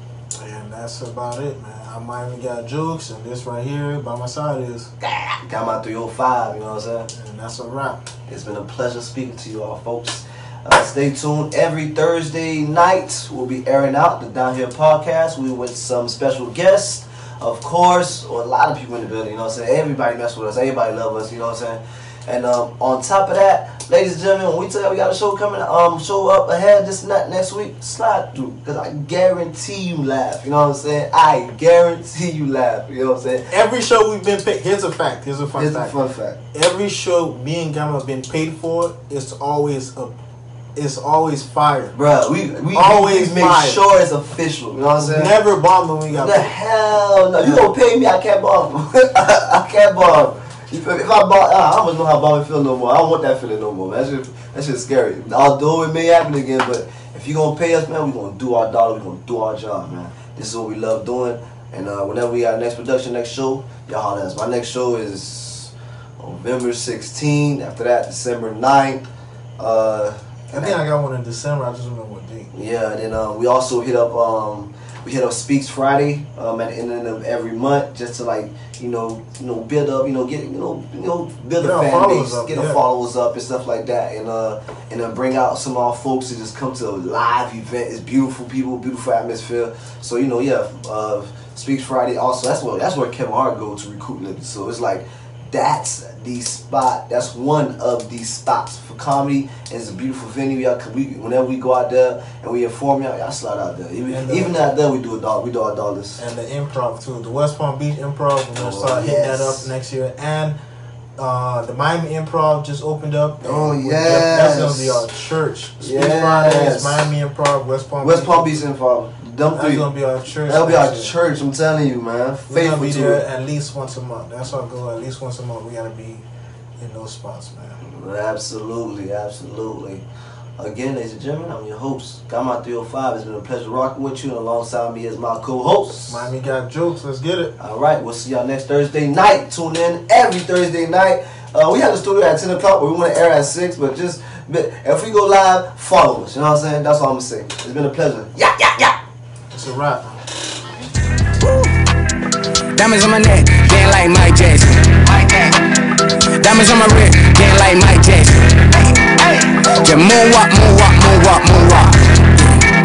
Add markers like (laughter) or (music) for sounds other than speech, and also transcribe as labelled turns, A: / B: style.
A: And that's about it, man. I Miami got jokes, and this right here by my side is,
B: Got my 305. You know what I'm saying?
A: and that's a wrap.
B: It's been a pleasure speaking to you all, folks. Uh, stay tuned. Every Thursday night, we'll be airing out the Down Here podcast. We with some special guests, of course, or a lot of people in the building. You know what I'm saying? Everybody mess with us. Everybody love us. You know what I'm saying? And um, on top of that, ladies and gentlemen, when we tell you we got a show coming, um, show up ahead this night next week, slide through, cause I guarantee you laugh. You know what I'm saying? I guarantee you laugh. You know what I'm saying?
A: Every show we've been paid. Here's a fact. Here's a fun
B: Here's a
A: fact.
B: fun fact.
A: Every show me and Gamma have been paid for, it's always a, it's always fire.
B: Bruh, we we
A: Always
B: we make
A: fire.
B: sure it's official. You know what I'm saying?
A: Never bombed when we got
B: The
A: paid.
B: hell no! You gonna pay me? I can't bomb. (laughs) I can't bomb. You feel me? If I bomb, I don't know how bombing feel no more. I don't want that feeling no more. Man. That shit, that shit's scary. Although it may happen again, but if you gonna pay us, man, we gonna do our dollar. We gonna do our job, man. This is what we love doing. And uh, whenever we got next production, next show, y'all holler at us. My next show is November 16th. After that, December 9th. Uh,
A: I think I got one in December. I just don't know what date.
B: yeah, and then um, we also hit up um, we hit up Speaks Friday um, at the end of every month just to like you know you know build up you know get you know you know build
A: Get
B: a fan base,
A: up,
B: get
A: yeah.
B: the followers up and stuff like that, and uh and then bring out some of our folks to just come to a live event. It's beautiful people, beautiful atmosphere. So you know yeah, uh, Speaks Friday also that's what that's where Kevin Hart goes to recruit niggas. So it's like that's the spot. That's one of these spots for comedy. And it's a beautiful venue. Y'all, can we, whenever we go out there and we inform y'all, y'all slide out there. Even,
A: uh,
B: even out there, we do a dollar. We do our dollars.
A: And the improv too. The West Palm Beach Improv. We're gonna
B: Oh,
A: start hitting that up next year. And uh, the Miami Improv just opened up.
B: Oh,
A: We're- That's gonna be our church.
B: Yes.
A: Fridays, Miami Improv, West Palm.
B: West Palm Beach involved. Them
A: That's
B: three.
A: gonna be our church.
B: That'll be our church. I'm telling you, man.
A: We're gonna
B: Faithful
A: be
B: to
A: there
B: it.
A: at least once a month. That's our goal. At least once a month, we gotta be in those spots, man.
B: Absolutely, absolutely. Again, ladies and gentlemen, I'm your host, Gamma 305. It's been a pleasure rocking with you, and alongside me is my co-host.
A: Miami got jokes. Let's get it.
B: All right, we'll see y'all next Thursday night. Tune in every Thursday night. Uh, we have the studio at 10 o'clock, but we want to air at 6. But just if we go live, follow us. You know what I'm saying? That's all I'm gonna say. It's been a pleasure. Yeah, yeah, yeah.
A: It's a wrap.
C: Diamonds on my neck, getting like Mike Jackson. Diamonds on my wrist, getting like Mike Jackson. Just moonwalk, moonwalk, moonwalk, moonwalk.